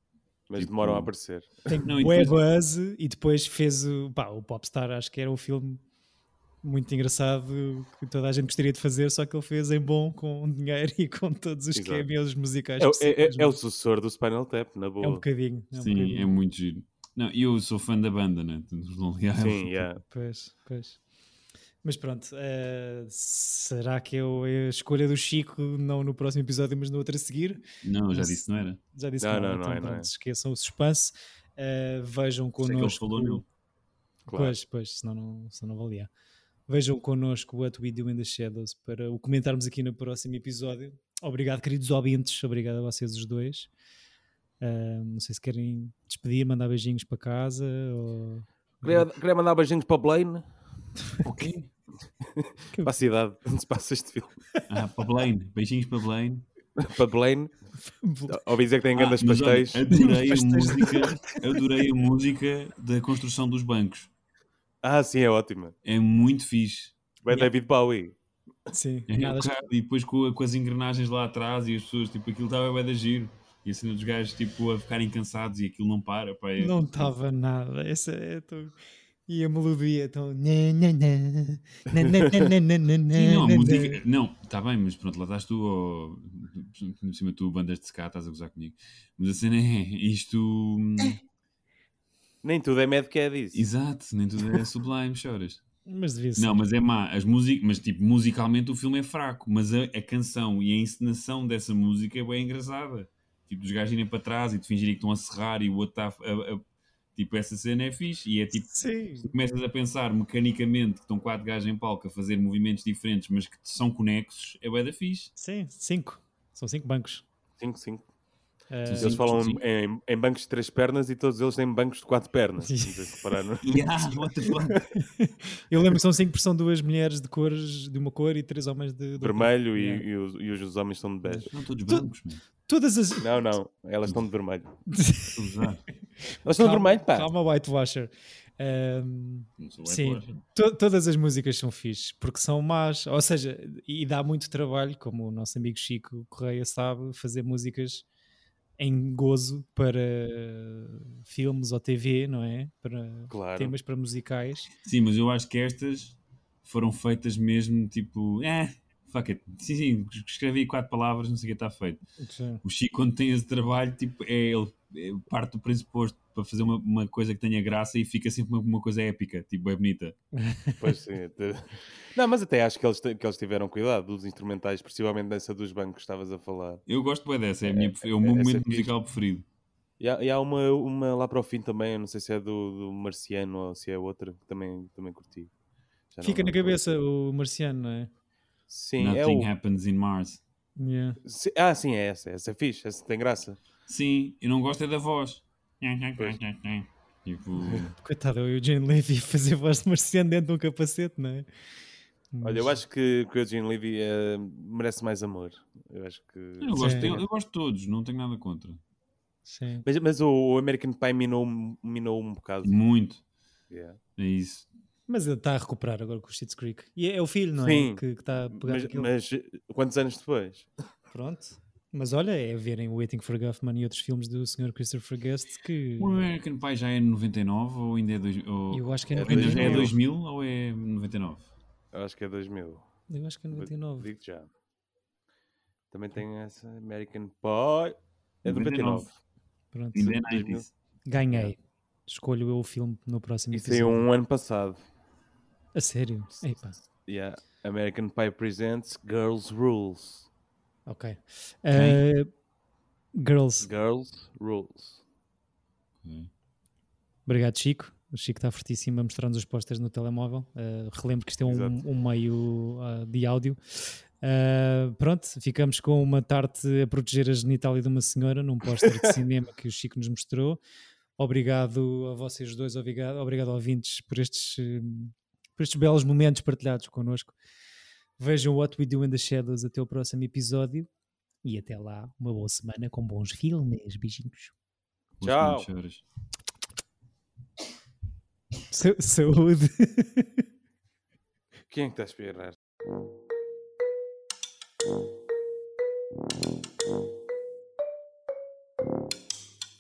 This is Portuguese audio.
Mas Tipo- demoram a aparecer. tem Não, e bué depois- buzz e depois fez o, pá, o Popstar, acho que era um filme muito engraçado que toda a gente gostaria de fazer, só que ele fez em bom com dinheiro e com todos os Exato. cameos musicais. É, o- é- é- possíveis, é o mas sucessor do Spinal Tap, na é um boa. bocadinho. É um Sim, é bocadinho. muito giro. Não, e eu sou fã da banda, né? Todos não ligaram. Sim, tipo, yeah. Pois, pois. Mas pronto, eh, será que eu, é a escolha do Chico, não no próximo episódio, mas no outro a seguir? Não, já disse, não era? Já disse Não, que não, não então, é, não pronto, é. esqueçam o suspense. eh, vejam Sei que ele connosco. falou, não. claro. Pois, pois, senão não, senão não valia. Vejam connosco o What We Do in the Shadows para o comentarmos aqui no próximo episódio. Obrigado, queridos ouvintes, obrigado a vocês os dois. Ah, não sei se querem despedir, mandar beijinhos para casa. Ou... Queria, queria mandar beijinhos para Blaine, Ok. para a cidade onde se passa este filme. Ah, para Blaine. Beijinhos para Blaine. para Blaine. Ouvi dizer que tem grandes Ah, mas olha, pastéis. adorei, a Pastéis. música, adorei a música da construção dos bancos. Ah, sim, é ótima. É muito fixe. Vai Yeah. David Bowie. Sim, É nada o carro, e depois com, a- com as engrenagens lá atrás e as pessoas, tipo, aquilo estava bem da giro. E a cena dos gajos, tipo, a ficarem cansados e aquilo não para. Pá, é- Não estava nada. Essa é tão... E a melodia é tão. Nã, nã, nã, nã, nã, nã, nã, nã, nã, Sim, não, a nã, música. Não, está bem, mas pronto, lá estás tu, ó, por cima tu, bandas de ska, estás a gozar comigo. Mas a cena é isto. hum, Nem tudo é Mad Cat isso. Exato, nem tudo é sublime, choras. Mas devia ser. Não, mas é má. As músicas, mas tipo, musicalmente o filme é fraco, mas a, a canção e a encenação dessa música é bem engraçada. Tipo, dos gajos irem para trás e de fingirem que estão a serrar e o outro está a- a- a- Tipo, essa cena é fixe e é tipo. Sim. tu Começas a pensar mecanicamente que estão quatro gajos em palco a fazer movimentos diferentes, mas que são conexos, é bué da fixe. Sim, cinco. São cinco bancos. 5, 5. Eles falam em, em bancos de três pernas e todos eles têm bancos de quatro pernas. Sim. Não sei se repararam. Yeah, what the fuck? Eu lembro que são cinco, porque são duas mulheres de cores, de uma cor e três homens de, de outra. vermelho e, Yeah. e os, e os homens são de bege. Não, todos brancos, mano. Todas as. Não, não, elas estão de vermelho. Todos brancos. Elas estão Calma, de vermelho, pá. Calma, Whitewasher. Ahm, Não sou Sim. whitewash. to- todas as músicas são fixe, porque são más, ou seja, e dá muito trabalho, como o nosso amigo Chico Correia sabe, fazer músicas em gozo para filmes ou TV, não é? Para Claro. temas para musicais. Sim, mas eu acho que estas foram feitas mesmo tipo. Eh, fuck it. Sim, sim, escrevi quatro palavras, não sei o que está feito. Então, O Chico, quando tem esse trabalho, tipo, é ele é, parte do pressuposto para fazer uma, uma coisa que tenha graça e fica sempre uma, uma coisa épica, tipo, é bonita. Pois sim. até- Não, mas até acho que eles, te- que eles tiveram cuidado dos instrumentais, principalmente nessa dos bancos que estavas a falar. Eu gosto bem dessa, é, a minha, é o meu essa é momento fixe. musical preferido. E há, e há uma, uma lá para o fim também, eu não sei se é do, do Marciano ou se é outra, que também, também curti. Já não Fica na lembro. é cabeça o marciano, não é? Sim, é Nothing o... happens in Mars. Yeah. se- Ah, sim, é essa. Essa é fixe, essa tem graça. Sim, eu não gosto é da voz. Pois. Tipo, Coitado, o Eugene Levy a fazer voz de marciano dentro de um capacete, não é? Olha, eu Mas- acho que, que o Eugene Levy eh, merece mais amor. Eu acho que... eu gosto, Sim. eu, eu gosto de todos, não tenho nada contra. Sim. Mas, mas o, o American Pie minou, minou um bocado. Muito. Yeah. É isso. Mas ele está a recuperar agora com o Shit's Creek. E é, é o filho, não é? Sim. Que que está a pegar Mas, aquilo. mas eh, quantos anos depois? Pronto. Mas olha, é verem Waiting for Guffman e outros filmes do Sr. Christopher Guest que O American Pie já é 99 ou ainda é, dois, ou, eu acho que é, É ainda dois já é mil. 99. 2000 ou é 99? Eu acho que é 2000. Eu acho que é 99. Digo já. Também tem essa American Pie. É de 99. Pronto. Ainda é 2000. 90s. Ganhei. Escolho eu o filme no próximo É. Isso é episódio. um ano passado. A sério? Epá. Yeah. American Pie Presents Girls Rules. Ok. Quem? Uh, girls. Girls Rules. Ok. Obrigado, Chico. O Chico está fortíssimo a mostrar-nos os posters no telemóvel. Uh, relembro que isto é um, Exato. um meio ah, de áudio. Ah, pronto, ficamos com uma tarde a proteger a genitália de uma senhora num póster de cinema que o Chico nos mostrou. Obrigado a vocês dois, obrigado, obrigado ouvintes por estes, hum, por estes belos momentos partilhados connosco. Vejam What We Do in the Shadows até o próximo episódio e até lá, uma boa semana com bons filmes. Beijinhos. Boas Tchau. noites, senhoras. Sa- saúde. Quem é que está a esperar?